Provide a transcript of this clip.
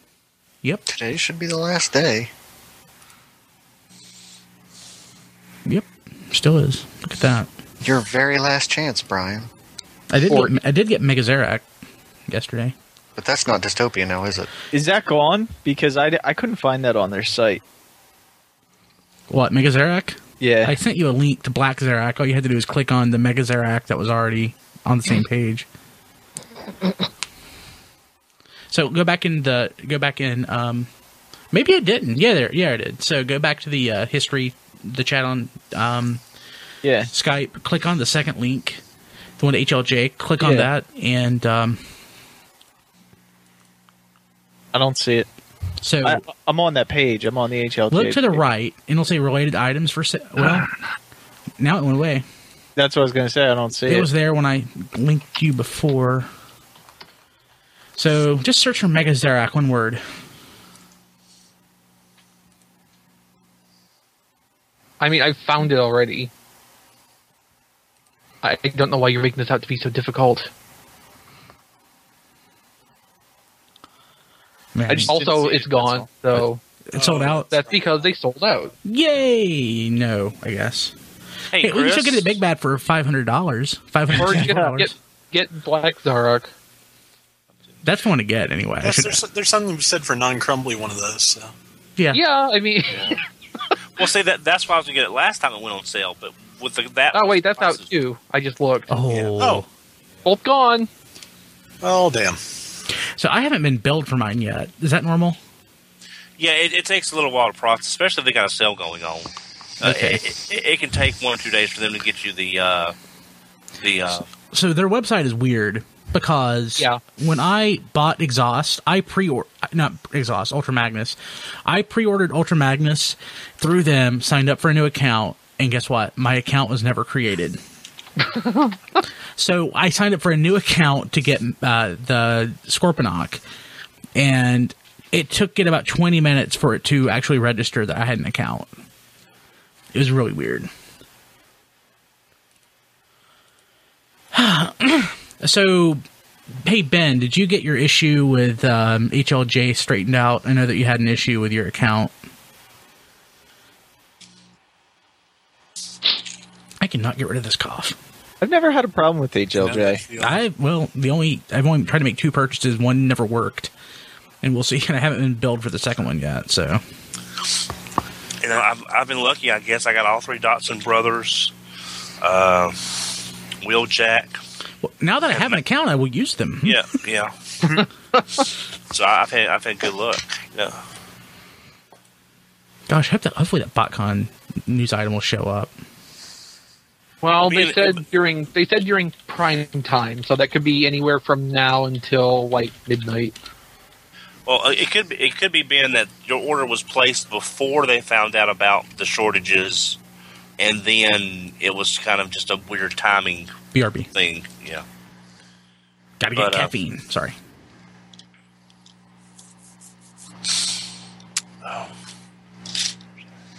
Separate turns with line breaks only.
Yep,
Today should be the last day.
yep, still is. Look at that.
Your very last chance, Brian.
I did,
Or-
get, I did get Megazarak yesterday.
But that's not dystopia now, is it?
Is that gone? Because I, I couldn't find that on their site.
What Megazarak?
Yeah.
I sent you a link to Black Xerac. All you had to do was click on the Mega Xerac that was already on the same page. So go back in the go back in. Um, maybe I didn't. Yeah, there. Yeah, I did. So go back to the uh, history, the chat on um,
yeah.
Skype. Click on the second link, the one to HLJ. Click on
Yeah.
that, and um,
I don't see it.
so
I, I'm on that page. I'm on the HLJ.
look to the
page.
right, and it'll say related items for. Sa- well, now it went away.
That's what I was gonna say. I don't see
It
it.
was there when I linked you before. So just search for Mega Zerac, one word.
I mean, I found it already. I I don't know why you're making this out to be so difficult.
Man,
I just,
didn't
also,
see it,
it's gone, so
it sold out.
that's because they sold out.
Yay! No, I guess.
Hey,
Hey, we
Chris.
should get a Big Bad for five hundred dollars. Five
Or
hundred
get,
dollars.
get, get Black Zarok.
That's the one to get anyway. I
Yes,
should-
there's, there's something to be said for non-crumbly one of those. So.
yeah.
Yeah, I mean,
Well, see that that's why I was gonna get it last time it went on sale, but with the, that.
oh wait, that's out
prices-
too. I just looked.
Oh.
Oh,
Both gone.
oh, damn.
So I haven't been billed for mine yet. Is that normal?
Yeah, it, it takes a little while to process, especially if they got a sale going on. Uh,
Okay.
it, it, it can take one or two days for them to get you the uh, the uh,
so their website is weird because
Yeah.
when I bought Exhaust, I pre or not Exhaust, Ultra Magnus, I pre ordered Ultra Magnus through them, signed up for a new account, and guess what? My account was never created. so I signed up for a new account to get uh, the Scorponok, and it took it about 20 minutes for it to actually register that I had an account. It was really weird. So, hey Ben, did you get your issue with um, HLJ straightened out? I know that you had an issue with your account. I cannot get rid of this cough.
I've never had a problem with HLJ.
I well, the only I've only tried to make two purchases. One never worked, and we'll see. And I haven't been billed for the second one yet. So
you know, I've, I've been lucky, I guess. I got all three Dotson brothers, uh, Wheeljack.
well, now that I have an account, I will use them.
Yeah, yeah. so I've had I've had good luck. Yeah,
Gosh, I hope that hopefully that BotCon news item will show up.
Well,
mean,
they
it-
said during they said during prime time, so that could be anywhere from now until like midnight.
Well, uh, it could be, it could be being that your order was placed before they found out about the shortages, and then it was kind of just a weird timing
BRB.
thing. Yeah.
Gotta get
But, uh,
caffeine. Sorry.